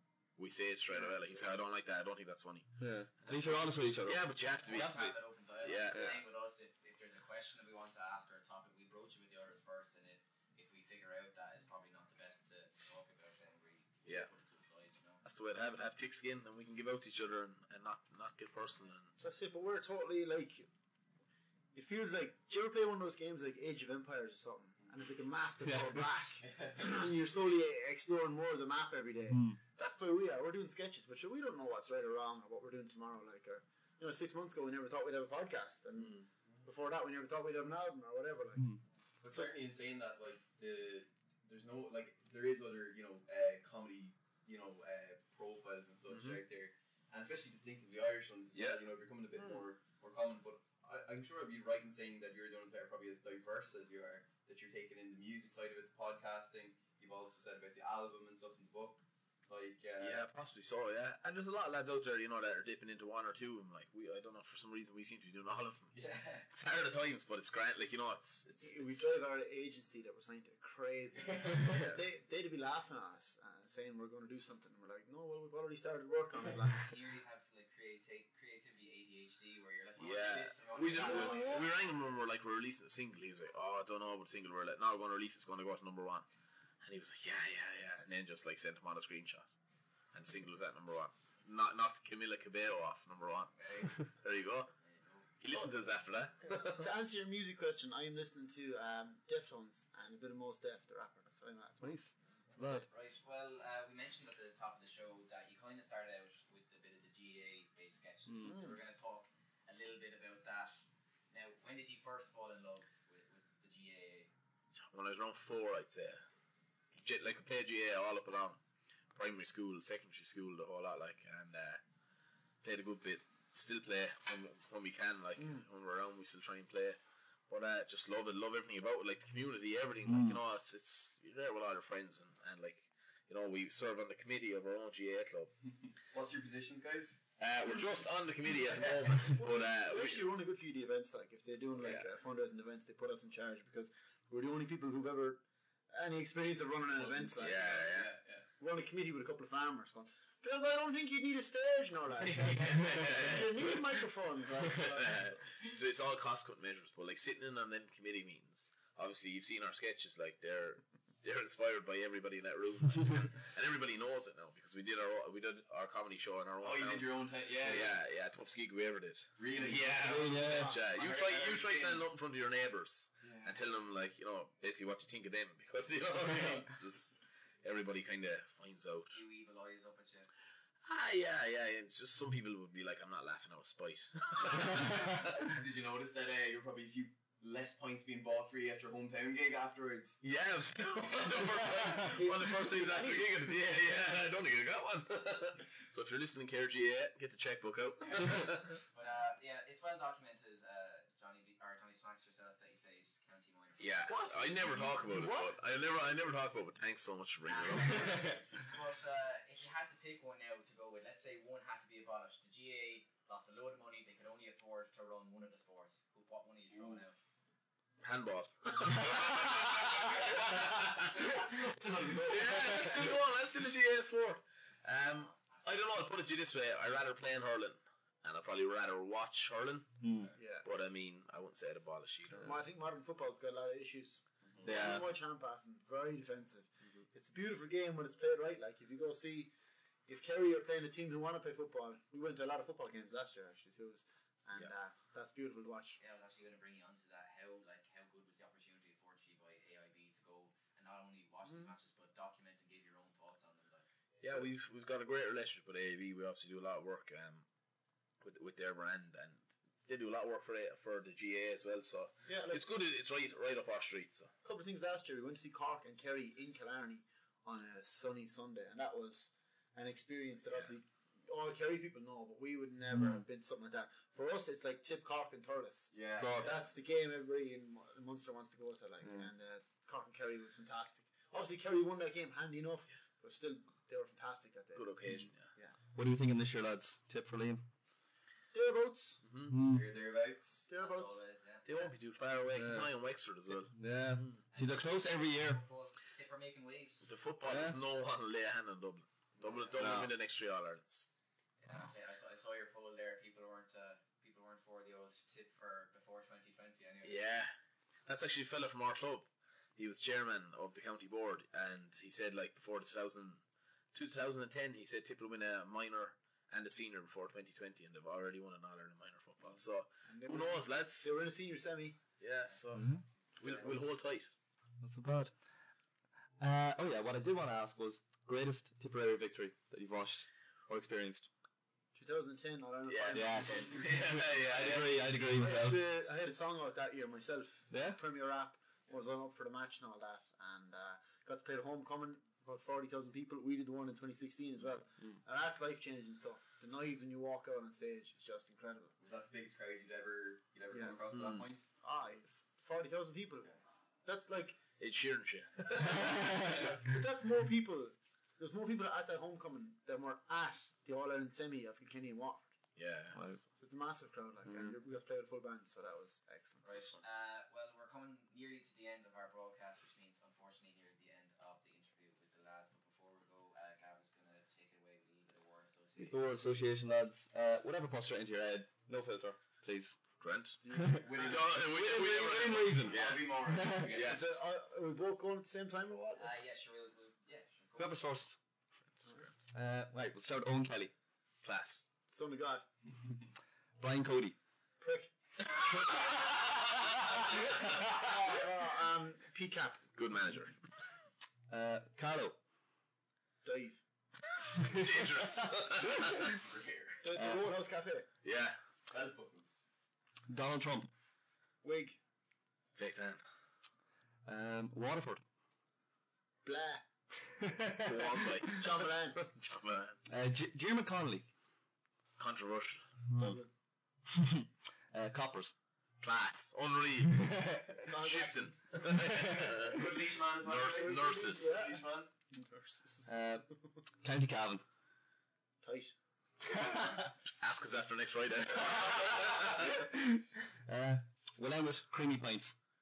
we say it straight away. Like he said, I don't like that. I don't think that's funny. Yeah. At least they're honest with each other. Yeah, but you have to We be. have to have that open dialogue. Yeah. The Same with us. If, if there's a question that we want to ask or a topic, we broach it with the others first, and if, if we figure out that it's probably not the best to talk about, then we we Yeah. put it to the side. You know. That's the way to have it. Have thick skin, and we can give out to each other and, and not not get personal. And That's it, but we're totally like. It feels like. Do you ever play one of those games like Age of Empires or something? And it's like a map that's all black. and you're slowly exploring more of the map every day. Hmm. That's the way we are. We're doing sketches, but sure, we don't know what's right or wrong or what we're doing tomorrow. Like, or, you know, six months ago, we never thought we'd have a podcast. And Mm. before that, we never thought we'd have an album or whatever. Like, But certainly in saying that, like the there's no like there is other you know uh, comedy you know uh, profiles and such Mhm. out there, and especially distinctively Irish ones. Yeah, you know they're becoming a bit Mm. more more common. But I, I'm sure I'd be right in saying that you're the ones that are probably as diverse as you are. That you're taking in the music side of it, the podcasting. You've also said about the album and stuff in the book. Like yeah, uh, possibly so. Yeah, and there's a lot of lads out there, you know, that are dipping into one or two. And like we, I don't know, for some reason, we seem to be doing all of them. yeah. It's hard at times, but it's great. Like you know, it's it's. we it's- drive our agency that we're signed to crazy. Because they, they'd be laughing at us uh, saying we're going to do something. And we're like, no, well, we've already started work on it. Like, you really have like creati- creativity ADHD where you're like, oh, Yeah. this, I wanna We do just that. Oh, yeah. we rang him when we were like we're releasing a single. He was like, "Oh, I don't know what single we're like. No, we're going to release. It's going to go to number one." And he was like, "Yeah, yeah, yeah." And then just like sent him on a screenshot, and the single was at number one. Not not Camila Cabello off number one. So, there you go. He listened to us after that. to answer your music question, I am listening to um, Deftones and a bit of Mos Def, the rapper. That's what I'm at. Nice. Right. Right. Well, uh, we mentioned at the top of the show that you kind of started out with a bit of the GA based sketches. So Mm. we're going to talk a little bit about that. Now, when did you first fall in love with, with the GAA? When I was around four, I'd say. Legit, like, I played GA all up along. Primary school, secondary school, the whole lot, like, and uh, played a good bit. Still play when, when we can, like, when we're around, we still try and play. But uh, just love it, love everything about it, like, the community, everything. Like, you know, it's, it's, you're there with all your friends, and, and, like, you know, we serve on the committee of our own GA club. What's your positions, guys? Uh, we're just on the committee at the moment, but uh, We we actually run a good few of the events. Like if they're doing like Yeah. uh, fundraising events, they put us in charge because we're the only people who've ever any experience of running an event. Like Yeah, so yeah. we're on a committee with a couple of farmers. Going, "Girls, I don't think you'd need a stage nor that. you need microphones. Like, like, so it's all cost cut measures, but like sitting in on them committee meetings, obviously you've seen our sketches, like they're they're inspired by everybody in that room, like, and, and everybody knows it now because we did our own- we did our comedy show in our own. Oh, you town. did your own type. Yeah, yeah, yeah. yeah, Tough gig we ever did. Really? Yeah, yeah. Yeah, you I try heard you try everything. standing up in front of your neighbours Yeah. and tell them like you know basically what you think of them because you know what I mean? just everybody kind of finds out. You evil eyes up at you. Ah, yeah, yeah. yeah. It's just some people would be like, I'm not laughing out of spite. Did you notice that uh, you're probably a few less points being bought for you at your hometown gig afterwards? Yeah, it was one of the first, one of the first things after gigging. Yeah, yeah, I don't think I got one. so if you're listening, Care GA, get the checkbook out. But uh, yeah, it's well documented, uh, Johnny B- or Johnny Smacks yourself, that you played county minor. yeah, What? I never talk about it. What? But I never, I never talk about. it, But thanks so much for bringing it up. But uh, if you had to pick one now to go with, let's say one had to be abolished. The GAA lost a load of money; they could only afford to run one of the sports. Who- What one are you throwing out? Handball. yeah, that's still one. That's still a GA sport. Um, I don't know. I'll put it to you this way: I'd rather play in hurling, and I'd probably rather watch hurling. yeah. But I mean, I wouldn't say I'd abolish either. Well, I think modern football's got a lot of issues. Yeah. Too much hand passing, very defensive. It's a beautiful game when it's played right. Like if you go see, if Kerry are playing a team who want to play football, we went to a lot of football games last year actually too, and Yeah. uh, that's beautiful to watch. Yeah, I was actually going to bring you on to that. How like how good was the opportunity afforded to you by AIB to go and not only watch these matches but document and give your own thoughts on them? Like, Yeah, we've we've got a great relationship with AAV. We obviously do a lot of work um, with with their brand, and they do a lot of work for the, for the GA as well. So Yeah, like it's good. it- It's right right up our street. So a couple of things last year. We went to see Cork and Kerry in Killarney on a sunny Sunday, and that was an experience that obviously all Kerry people know, but we would never Mm. have been something like that. For us, it's like Tip Cork and Turles. Yeah. God. That's the game everybody in Mu- in Munster wants to go to, like, Mm. and uh, Cork and Kerry was fantastic. Obviously, Kerry won that game handy enough, but still, they were fantastic that day. good occasion. Yeah. What are you thinking this year, lads? Tip for Liam? Hmm. Thereabouts, Mm-hmm. Hmm. There, thereabouts. as thereabouts. always, yeah. They won't be too far away. Keep an Yeah. eye on Wexford as well. Yeah. Hmm. See, they're close every year. Football, tip for making waves. The football, there's no one will lay a hand on Dublin. Dublin, Dublin No. win the next three All Irelands. Yeah, I, say- I saw, I saw your poll there. People weren't uh, people weren't for the old tip for before 2020 anyway. Yeah, that's actually a fella from our club. He was chairman of the county board, and he said like before the 2000, 2010, he said Tip will win a minor and a senior before twenty twenty, and they've already won an All Ireland minor football. So And they who were- knows, lads? They were in a senior semi. Yeah, so Mm-hmm. we'll, we'll hold tight. Not so bad. Uh, oh yeah, what I did want to ask was greatest Tipperary victory that you've watched or experienced. 2010, I don't know. Yeah, Yes. yeah, yeah, I'd yeah. agree. I'd I agree had, myself. the, I had a song out that year myself. Yeah? Premier Rap was on up for the match and all that, and uh, got to play the homecoming. About forty thousand people. We did the one in twenty sixteen as well, Mm. and that's life changing stuff. The noise when you walk out on stage is just incredible. Was that the biggest crowd you'd ever you'd ever Yeah. come across at that point? Ah, forty thousand people. That's like, It's Sheeran shit. but that's more people. There's more people at that homecoming than were at the All Ireland semi of Kilkenny and Watford. Yeah. Wow. So it's a massive crowd, like, and we got to play with full band, so that was excellent. Right. Uh, well, we're coming nearly to the end of our broadcast, which means, unfortunately, near the end of the interview with the lads. But before we go, uh, Gavin's going to take it away with a little bit of word association. Your association lads, uh, whatever pops straight into your head, no filter, please. Grant. Willie No, we, we, we, we, reason. Yeah. Bobby Moore. Yeah. So, uh, are we both going at the same time or what? Uh, yeah, sure. We'll, we'll, yeah, sure. Go. Whoever's first. Uh, right, we'll start with Owen Kelly, Class. Son of God, Brian Cody, prick. Uh, um, P cap. Uh, um, Good manager. uh, Carlo, dive. Dangerous. The, the Roadhouse Cafe. yeah. Belt buckles. Donald Trump. Wig. Fake tan. Um, Waterford. Blah. Wombat. John Moran. Man. uh, J- Jim Connolly. Controversial. Dublin. Uh, Coppers. Class. Unreal. Conrad. Shifting. Good leash man as well. Nurse- right? nurses. Good Leash man. Versus. Uh, County Cavan. Tight. Ask us after next Friday. uh, Willamette Creamy Pints.